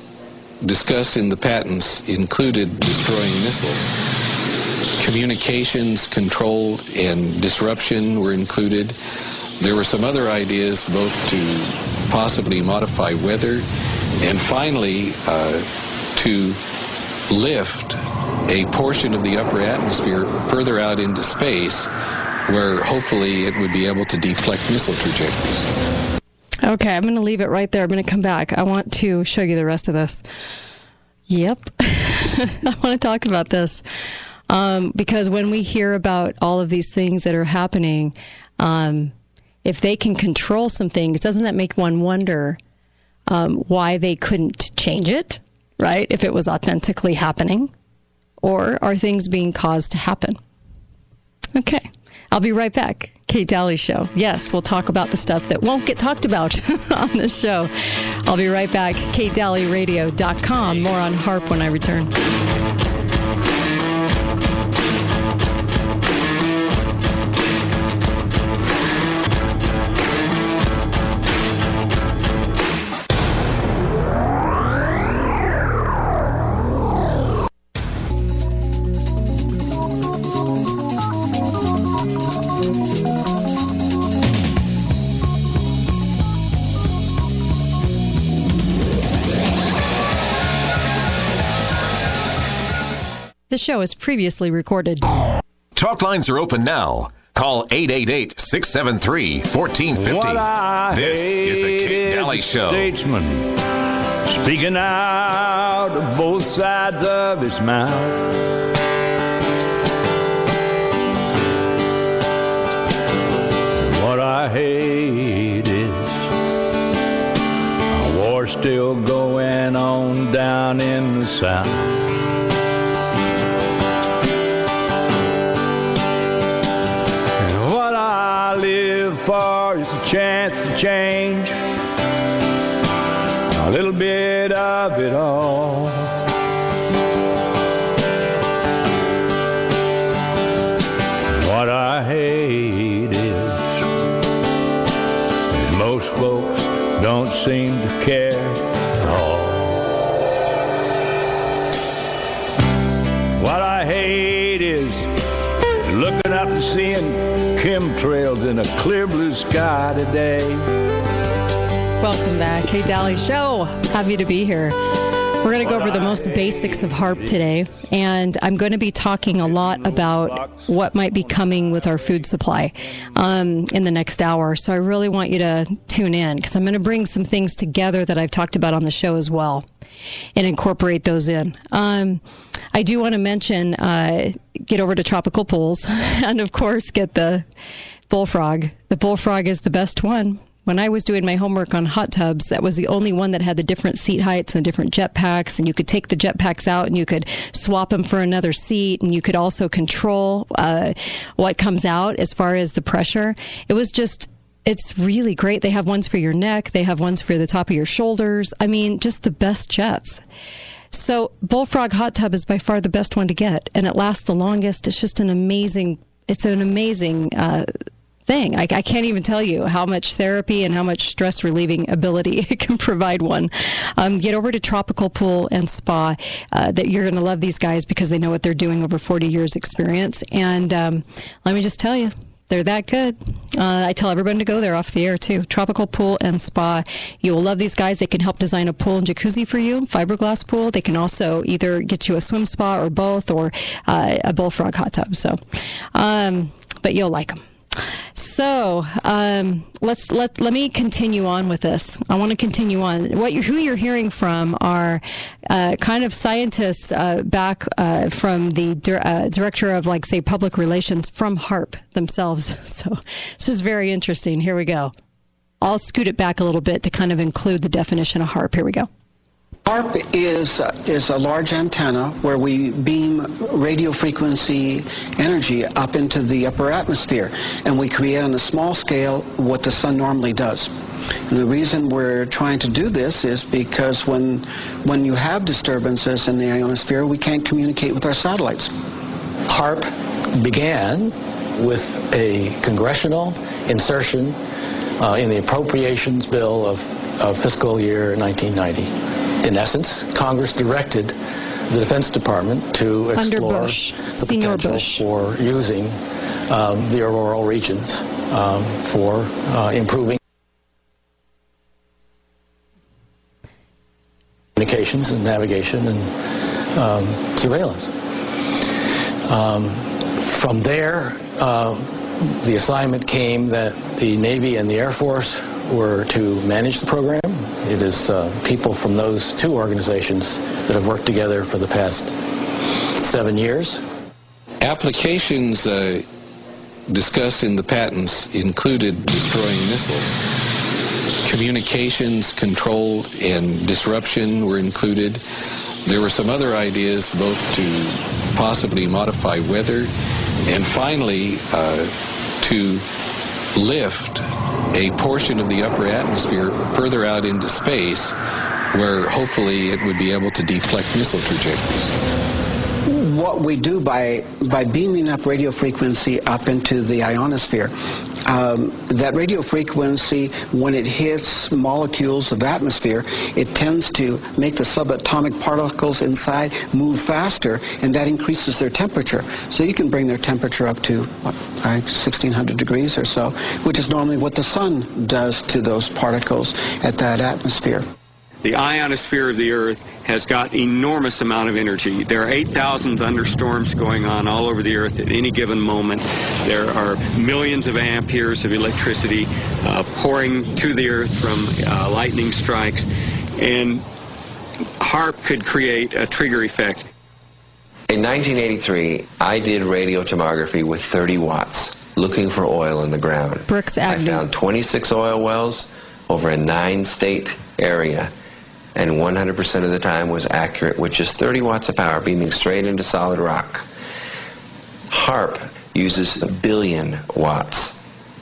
discussed in the patents included destroying missiles. Communications control and disruption were included. There were some other ideas both to possibly modify weather and finally, uh, to lift a portion of the upper atmosphere further out into space where hopefully it would be able to deflect missile trajectories. Okay, I'm going to leave it right there. I'm going to come back. I want to show you the rest of this. Yep. I want to talk about this um, because when we hear about all of these things that are happening, um, if they can control some things, doesn't that make one wonder um, why they couldn't change it, right? If it was authentically happening, or are things being caused to happen? Okay. I'll be right back. Kate Dalley Show. Yes, we'll talk about the stuff that won't get talked about on this show. I'll be right back. KateDalleyRadio.com. More on HAARP when I return. Show is previously recorded. Talk lines are open now. Call 888 673 1450. This is the Kate Dalley Show. Statesman speaking out of both sides of his mouth. What I hate is a war still going on down in the south. Change a little bit of it all. What I hate is most folks don't seem to care at all. What I hate is looking up and seeing chemtrails in a clear blue sky today. Welcome back. Hey, Dalley Show. Happy to be here. We're going to go over the most basics of HAARP today, and I'm going to be talking a lot about what might be coming with our food supply um, in the next hour. So I really want you to tune in because I'm going to bring some things together that I've talked about on the show as well and incorporate those in. Um, I do want to mention uh, get over to Tropical Pools and, of course, get the bullfrog. The bullfrog is the best one when I was doing my homework on hot tubs, that was the only one that had the different seat heights and the different jet packs, and you could take the jet packs out and you could swap them for another seat, and you could also control uh, what comes out as far as the pressure. It was just. It's really great. They have ones for your neck. They have ones for the top of your shoulders. I mean, just the best jets. So, Bullfrog Hot Tub is by far the best one to get, and it lasts the longest. It's just an amazing. It's an amazing uh, thing. I, I, can't even tell you how much therapy and how much stress relieving ability it can provide one. Um, get over to Tropical Pool and Spa. Uh, that you're going to love these guys because they know what they're doing over 40 years experience. And um, let me just tell you. They're that good. Uh, I tell everyone to go there off the air too. Tropical Pool and Spa. You will love these guys. They can help design a pool and jacuzzi for you, fiberglass pool. They can also either get you a swim spa or both, or uh, a bullfrog hot tub. So, um, but you'll like them. So um, let's let let me continue on with this. I want to continue on. What you who you're hearing from are uh, kind of scientists uh, back uh, from the di- director of like say public relations from HAARP themselves. So this is very interesting. Here we go. I'll scoot it back a little bit to kind of include the definition of HAARP. Here we go. HAARP is, is a large antenna where we beam radio frequency energy up into the upper atmosphere, and we create on a small scale what the sun normally does. And the reason we're trying to do this is because when, when you have disturbances in the ionosphere, we can't communicate with our satellites. HAARP began with a congressional insertion uh, in the appropriations bill of, of fiscal year 1990 in essence, Congress directed the Defense Department to explore Bush, the Senior potential Bush. for using um, the auroral regions um, for uh, improving communications and navigation and um, surveillance. Um, from there, uh, the assignment came that the Navy and the Air Force were to manage the program. It is uh, people from those two organizations that have worked together for the past seven years. Applications uh, discussed in the patents included destroying missiles. Communications control and disruption were included. There were some other ideas both to possibly modify weather and finally uh, to lift a portion of the upper atmosphere further out into space where hopefully it would be able to deflect missile trajectories what we do by by beaming up radio frequency up into the ionosphere, um, that radio frequency, when it hits molecules of atmosphere, it tends to make the subatomic particles inside move faster, and that increases their temperature. So you can bring their temperature up to what, like 1600 degrees or so, which is normally what the sun does to those particles at that atmosphere. The ionosphere of the Earth has got enormous amount of energy. There are 8,000 thunderstorms going on all over the Earth at any given moment. There are millions of amperes of electricity uh, pouring to the Earth from uh, lightning strikes. And HAARP could create a trigger effect. In 1983, I did radio tomography with 30 watts, looking for oil in the ground. Brooks Agnew. I found 26 oil wells over a nine-state area and 100% of the time was accurate with just 30 watts of power beaming straight into solid rock. HAARP uses a billion watts.